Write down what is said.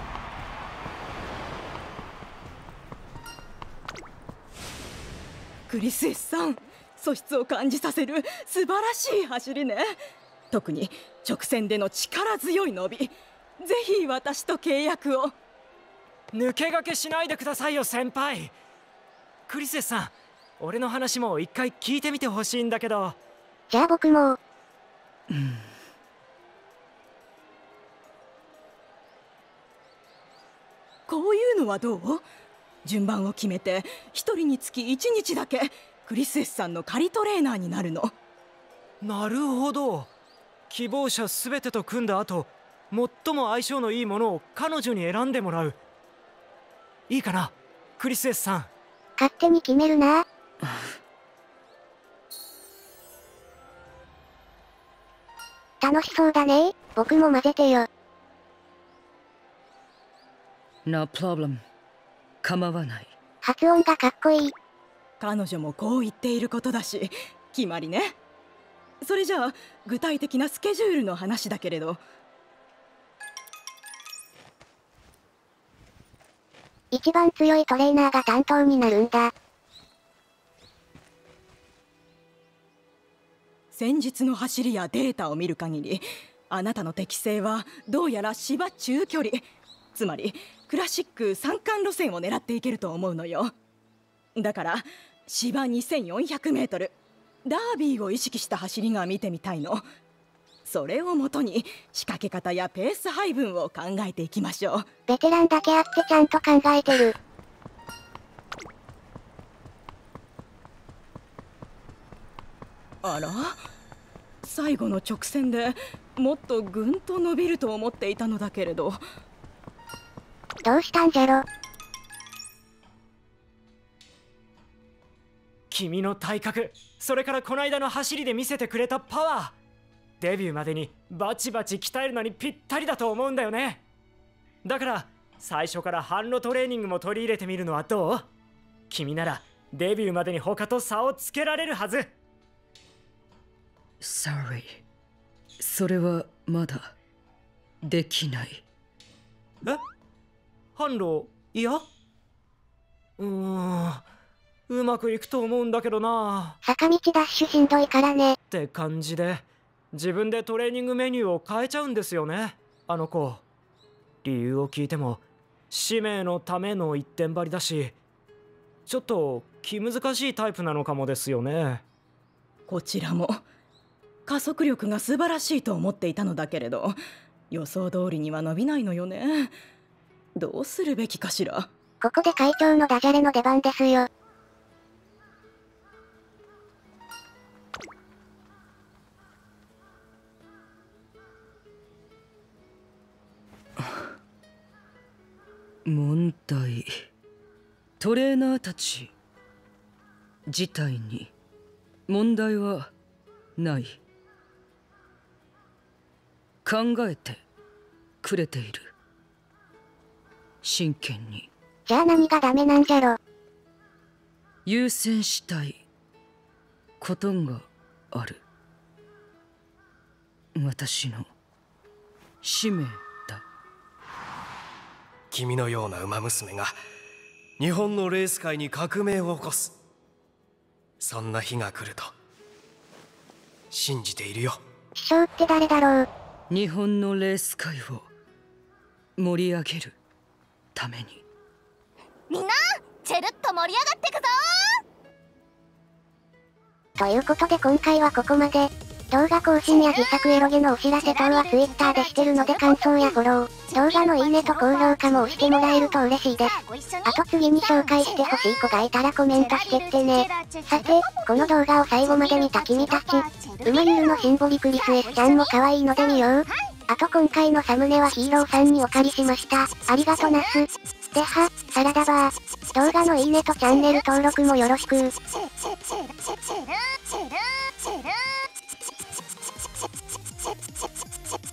クリスエスさん素質を感じさせる。素晴らしい走りね。特に直線での力強い伸び。ぜひ私と契約を。抜け駆けしないでくださいよ先輩。クリスエスさん俺の話も一回聞いてみてほしいんだけど。じゃあ僕も、こういうのはどう？順番を決めて一人につき1日だけクリスエスさんの仮トレーナーになるの。なるほど。希望者全てと組んだ後最も相性のいいものを彼女に選んでもらう。いいかな？クリスエスさん。勝手に決めるな。楽しそうだね僕も混ぜてよ。No problem 構わない発音がかっこいい。彼女もこう言っていることだし決まりねそれじゃあ具体的なスケジュールの話だけれど一番強いトレーナーが担当になるんだ。先日の走りやデータを見る限りあなたの適性はどうやら芝中距離つまりクラシック三冠路線を狙っていけると思うのよ。だから芝 2400m ダービーを意識した走りが見てみたいの。それをもとに仕掛け方やペース配分を考えていきましょう。ベテランだけあってちゃんと考えてる。あら？最後の直線でもっとぐんと伸びると思っていたのだけれど。どうしたんじゃろ？君の体格それからこの間の走りで見せてくれたパワー。デビューまでにバチバチ鍛えるのにぴったりだと思うんだよね。だから最初から反路トレーニングも取り入れてみるのはどう？君ならデビューまでに他と差をつけられるはず Sorry. それはまだできない。え？販路いや？うーんうまくいくと思うんだけどな。坂道ダッシュしんどいからね。って感じで自分でトレーニングメニューを変えちゃうんですよねあの子。理由を聞いても使命のための一点張りだしちょっと気難しいタイプなのかもですよね。こちらも加速力が素晴らしいと思っていたのだけれど予想通りには伸びないのよね。どうするべきかしら？ここで会長のダジャレの出番ですよ。問題。トレーナーたち。自体に。問題はない考えてくれている。真剣に。じゃあ何がダメなんじゃろ？優先したいことがある。私の使命だ。君のような馬娘が日本のレース界に革命を起こす。そんな日が来ると信じているよ。師匠って誰だろう？日本のレース界を盛り上げるためにみんなチェルッと盛り上がってくぞということで今回はここまで。動画更新や自作エロゲのお知らせ等は Twitter でしてるので感想やフォロー、動画のいいねと高評価も押してもらえると嬉しいです。あと次に紹介してほしい子がいたらコメントしてってね。さて、この動画を最後まで見た君たち、馬ゆるのシンボリクリスエスちゃんも可愛いので見よう。あと今回のサムネはヒーローさんにお借りしました。ありがとなす。では、サラダバー。動画のいいねとチャンネル登録もよろしく。